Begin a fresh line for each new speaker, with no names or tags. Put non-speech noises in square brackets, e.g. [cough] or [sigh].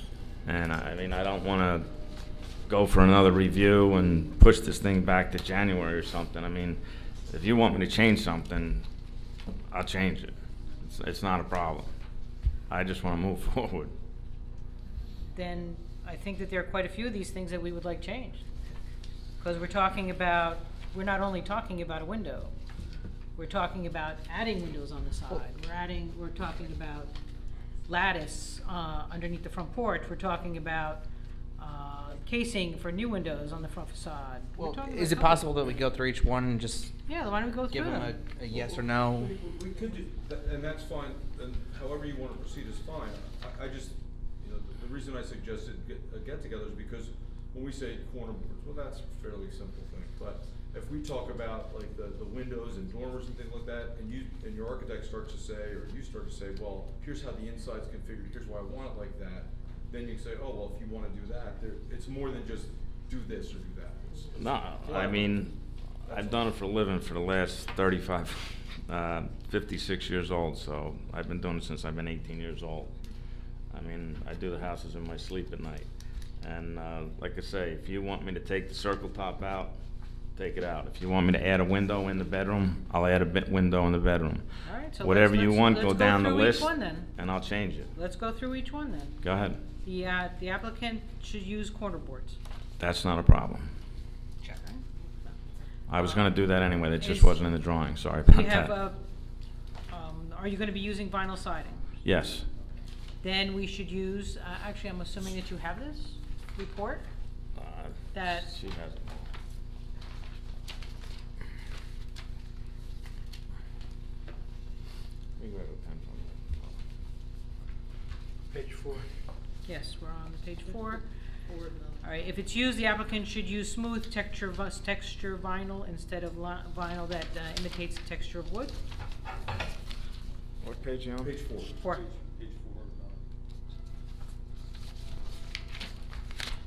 And I I mean, I don't want to go for another review and push this thing back to January or something. I mean, if you want me to change something, I'll change it. It's, it's not a problem. I just want to move [laughs] forward.
then I think that there are quite a few of these things that we would like changed. Because we're talking about, we're not only talking about a window, we're talking about adding windows on the side, we're adding, we're talking about lattice uh, underneath the front porch, we're talking about uh, casing for new windows on the front facade. We're
Well,
talking
is it
about-
possible that we go through each one and just
Yeah, why don't we go through
give them
them?
a, a yes or no?
We- We we could do, tha- and that's fine, and however you wanna proceed is fine. I, I just, you know, the- the reason I suggested get, a get-together is because when we say corner boards, well, that's a fairly simple thing. But if we talk about like the, the windows and dormers and things like that, and you, and your architect starts to say, or you start to say, well, here's how the inside's configured, here's why I want it like that, then you can say, oh, well, if you wanna do that, there, it's more than just do this or do that. It's- it's-
No, I mean, I've done it for a living for the last 35, uh, 56 years old, so I've been doing it since I've been 18 years old. I mean, I do the houses in my sleep at night. And uh, like I say, if you want me to take the circle top out, take it out. If you want me to add a window in the bedroom, I'll add a bit window in the bedroom.
All right, so
Whatever
let's-
you
let's-
want,
let's
go
go
down the
through each
list,
one then.
and I'll change it.
Let's go through each one then.
Go ahead.
The, uh, the applicant should use corner boards.
That's not a problem. I was gonna do that anyway, that just
Is-
wasn't in the drawing, sorry about
We
that.
have, uh, um, are you gonna be using vinyl siding?
Yes.
Then we should use, uh, actually, I'm assuming that you have this report?
Uh,
That-
She has it. We grab a pen from
Page four.
Yes, we're on page four. All right, if it's used, the applicant should use smooth texture, vus- texture vinyl instead of li- vinyl that uh, imitates the texture of wood.
What page you on?
Page four.
Four.
Page four.